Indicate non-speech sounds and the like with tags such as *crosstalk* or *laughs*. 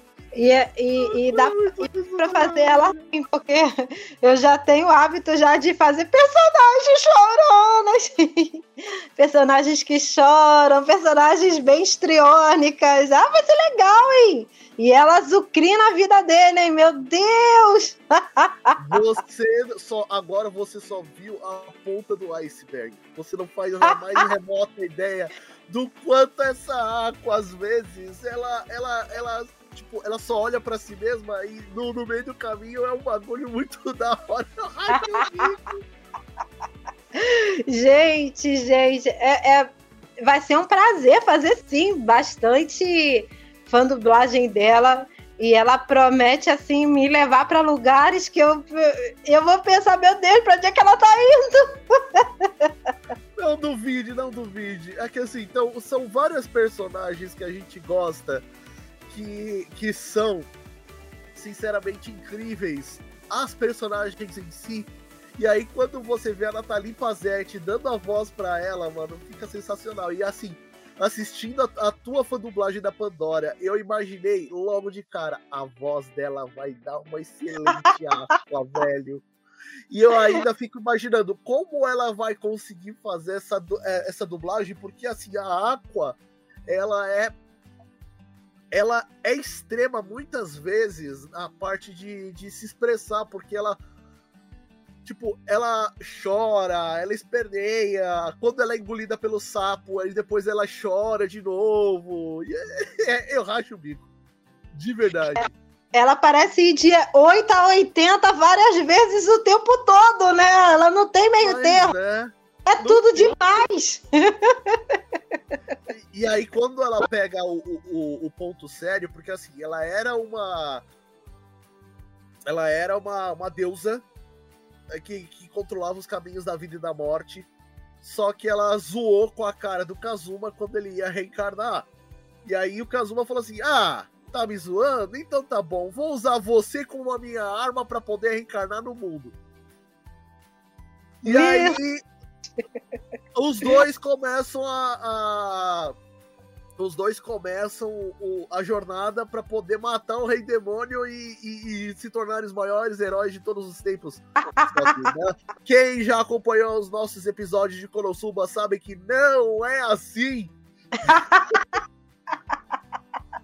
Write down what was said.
E, e, e dá pra fazer ela assim, porque eu já tenho o hábito já de fazer personagens chorando, assim. Personagens que choram, personagens bem estriônicas. Ah, vai ser legal, hein? E ela azucrina a vida dele, hein? Meu Deus! Você só agora você só viu a ponta do iceberg. Você não faz a mais remota ideia do quanto essa água às vezes ela ela ela tipo, ela só olha pra si mesma e no, no meio do caminho é um bagulho muito *laughs* da hora. Ai, que. Gente, gente, é, é- vai ser um prazer fazer sim, bastante fã dublagem dela. E ela promete, assim, me levar para lugares que eu, eu vou pensar, meu Deus, pra onde é que ela tá indo? *laughs* Não duvide, não duvide. É que assim, então, são vários personagens que a gente gosta que, que são, sinceramente, incríveis. As personagens em si. E aí, quando você vê a Nathalie Pazetti dando a voz pra ela, mano, fica sensacional. E assim, assistindo a, a tua fã dublagem da Pandora, eu imaginei logo de cara, a voz dela vai dar uma excelente *laughs* aspa, velho. E eu ainda fico imaginando como ela vai conseguir fazer essa, é, essa dublagem, porque assim, a Aqua, ela é. Ela é extrema muitas vezes na parte de, de se expressar, porque ela. Tipo, ela chora, ela esperneia, quando ela é engolida pelo sapo, aí depois ela chora de novo. E é- *laughs* eu racho o bico. De verdade. Ela parece ir de 8 a 80 várias vezes o tempo todo, né? Ela não tem meio Mas, termo, né? É tudo demais. E aí, quando ela pega o, o- o, ponto sério, porque assim, ela era uma. Ela era uma, uma deusa é, que, que controlava os caminhos da vida e da morte. Só que ela zoou com a cara do Kazuma quando ele ia reencarnar. E aí o Kazuma falou assim: Ah, tá me zoando? Então tá bom, vou usar você como a minha arma pra poder reencarnar no mundo. E Meu aí os dois começam a, a, os dois começam o, a jornada para poder matar o Rei Demônio e, e, e, se tornar os maiores heróis de todos os tempos. *laughs* Quem já acompanhou os nossos episódios de Konosuba sabe que não é assim.